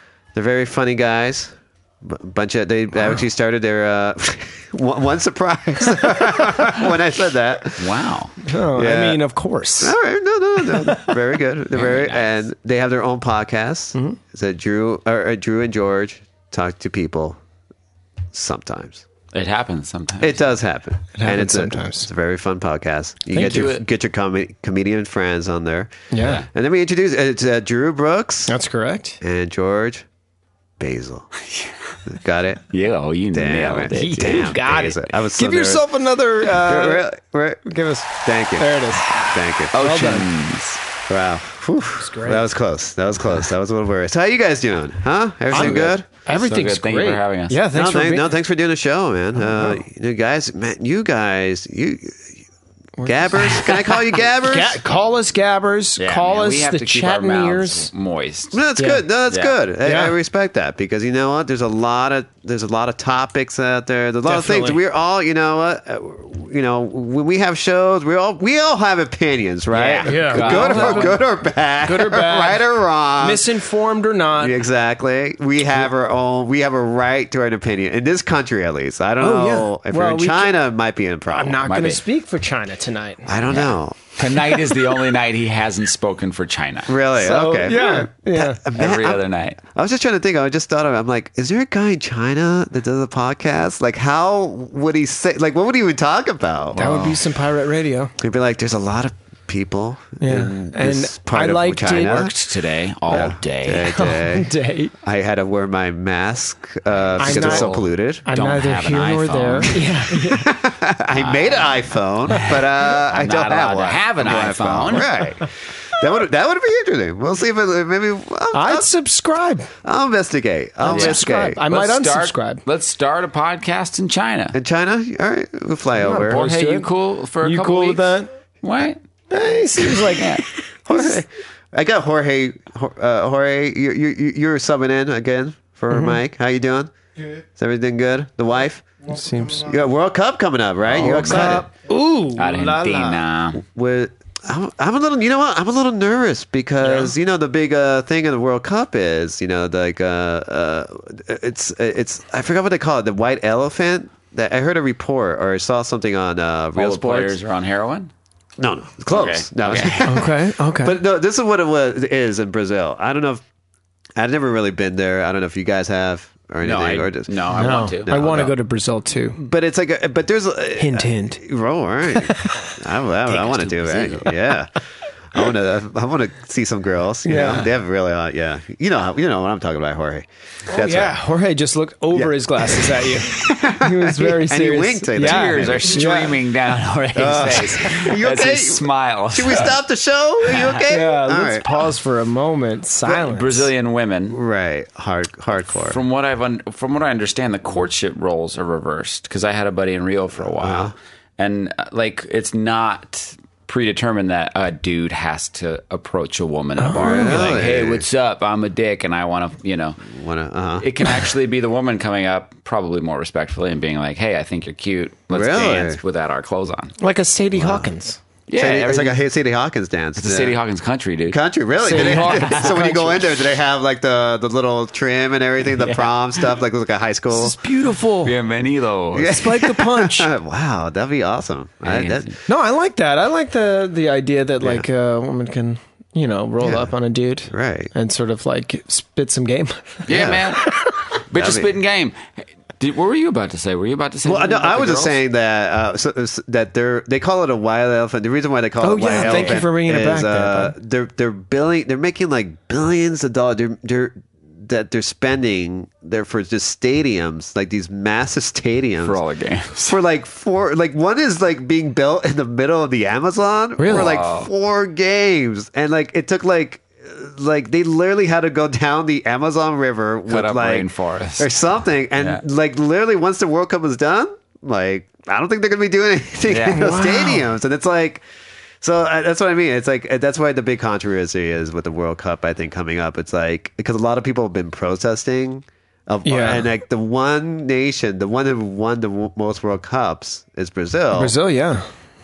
They're very funny guys. B- bunch of they actually started their uh, one, one surprise when I said that. Wow. Oh, Yeah. I mean, of course. All right, no, no, no, no. very good. They're very, and they have their own podcast. Mm-hmm. It's that Drew or uh, Drew and George talk to people sometimes. It happens sometimes. It does happen, and happens it's a- sometimes. it's a very fun podcast. You Thank get your you. get your com- comedian friends on there, Yeah. and then we introduce it's uh, Drew Brooks That's correct. and George Basil. Got it. yeah, oh, you Damn it! nailed it. dude. Damn, got Basil. it. I was so Give yourself another. Uh, nervous. Really- really- Give us. Thank you. There it is. Oh. Thank you. Oceans. Wow. Whew. great. That was close. That was close. That was a little worried. So how you guys doing? Huh? Everything good? Everything's Thank you for great. having us. Yeah, thanks no, for Oh, thank- being. no, thanks for doing the show, man. Uh, you know, guys, man, you guys, you gabbers. Can I call you gabbers? Ga- call us gabbers. Yeah, call man, we us have the to keep our chat ears. mouths moist. no, that's Yeah. good. No, that's Yeah. good. I, Yeah. I respect that because you know what? There's a lot of there's a lot of topics out there. There's a lot of Definitely. things. We're all, you know, what? Uh, you know, when we have shows, we all we all have opinions, right? Yeah. Yeah. Good or good or bad. Good or bad. right or wrong. Misinformed or not. Yeah, Exactly. We have our own. We have a right to an opinion in this country, at least. I don't Oh, know yeah. if Well, you're we in China, it might be a problem. I'm not Might going to be. speak for China tonight. I don't know. Tonight is the only night he hasn't spoken for China. Really? So, okay. Oh, Yeah. Yeah. Man, Every I'm- other night. I was just trying to think. I just thought of. it. I'm like, is there a guy in China that does a podcast? Like, how would he say? Like, what would he even talk about? That would be some pirate radio. He'd be like, "There's a lot of people Yeah. in this And part I of liked it. China." Worked today all Day, day. day. Day. I had to wear my mask uh, because not- it's so polluted. I'm Don't neither have an here nor there. iPhone. Yeah. I made an iPhone, but uh, I I'm don't not have allowed to one. have an iPhone. right? That would that would be interesting. We'll see if it, maybe I'll, I'd I'll, subscribe. I'll investigate. I'll Subscribe. investigate. I might unsubscribe. Start, let's start a podcast in China. In China, all right, we'll fly over. opposed to Jorge, you it. cool for a You couple cool weeks? with that? What? Eh, he seems like that. Jorge. I got Jorge. Jor- Uh, Jorge, you you you- you're subbing in again for Mm-hmm. Mike. How you doing? Good. Is everything good? The wife. Seems. You got World Cup coming up, right? You're excited. Ooh. la, la. Argentina. with I'm, I'm a little you know what I'm a little nervous because you know the big uh, thing in the World Cup is you know like uh, uh, it's it's I forgot what they call it the white elephant that I heard a report or I saw something on uh, All real the sports players are on heroin. no no it's close Okay. no Okay. Okay. but no this is what it was is in Brazil I don't know if I've never really been there I don't know if you guys have or anything No, I, or just no, I no, want to. Oh, I want to No. go to Brazil too. but it's like a, but there's a, Hint, hint. All right. I, I, I want to do it. Yeah. I want to. I want to see some girls. You Yeah. know? they have really. hot yeah, you know. You know what I'm talking about, Jorge. Oh, That's yeah, Jorge just looked over his glasses at you. he was very And he serious. winked at yeah. that. Tears are streaming down Jorge's face. You That's okay? his smile. Should we stop the show? Are you okay? Yeah, All let's right. pause for a moment. Silence. Brazilian women, Right. Hard. Hardcore. from what I've un- from what I understand, the courtship roles are reversed. Because I had a buddy in Rio for a while, Uh-huh. and uh, like it's not predetermined that a dude has to approach a woman in a bar and be like, Oh, Really? "Hey, what's up? I'm a dick, and I want to," you know. Wanna, uh-huh. It can actually be the woman coming up, probably more respectfully, and being like, "Hey, I think you're cute. Let's Really? dance without our clothes on." like a Sadie Hawkins. Yeah, Sadie- it's like everything- a Sadie Hawkins dance. it's a Sadie Hawkins country, dude. Country, really? Sadie Did Hawkins. they, so when you go in there, do they have like the, the little trim and everything, the prom stuff, like like a high school? It's beautiful. Bienvenido. Yeah. Spike the punch. wow, that'd be awesome. I, Yeah. that, No, I like that. I like the the idea that like uh, a woman can you know roll Yeah. up on a dude, Right. and sort of like spit some game. Yeah, man. Bitch is be- spitting game. Did, what were you about to say? Were you about to say? Well, something no, about I the was just girls? saying that uh, so, so- that they're they call it a wild elephant. The reason why they call Oh, it wild yeah, elephant thank you for bringing it is, back there, uh, bud. they're they're billing they're making like billions of dollars. They're, they're that they're spending there for just stadiums like these massive stadiums for all the games. for like four like one is like being built in the middle of the amazon Really? for like four games and like it took like like they literally had to go down the amazon river with up like rainforest. or something and Yeah. like literally once the world cup was done like i don't think they're gonna be doing anything Yeah. in those Wow. stadiums and it's like so uh, that's what I mean. It's like uh, that's why the big controversy is with the World Cup. I think coming up, it's like because a lot of people have been protesting, of, Yeah. and like the one nation, the one who won the w- most World Cups is Brazil. Brazil, yeah.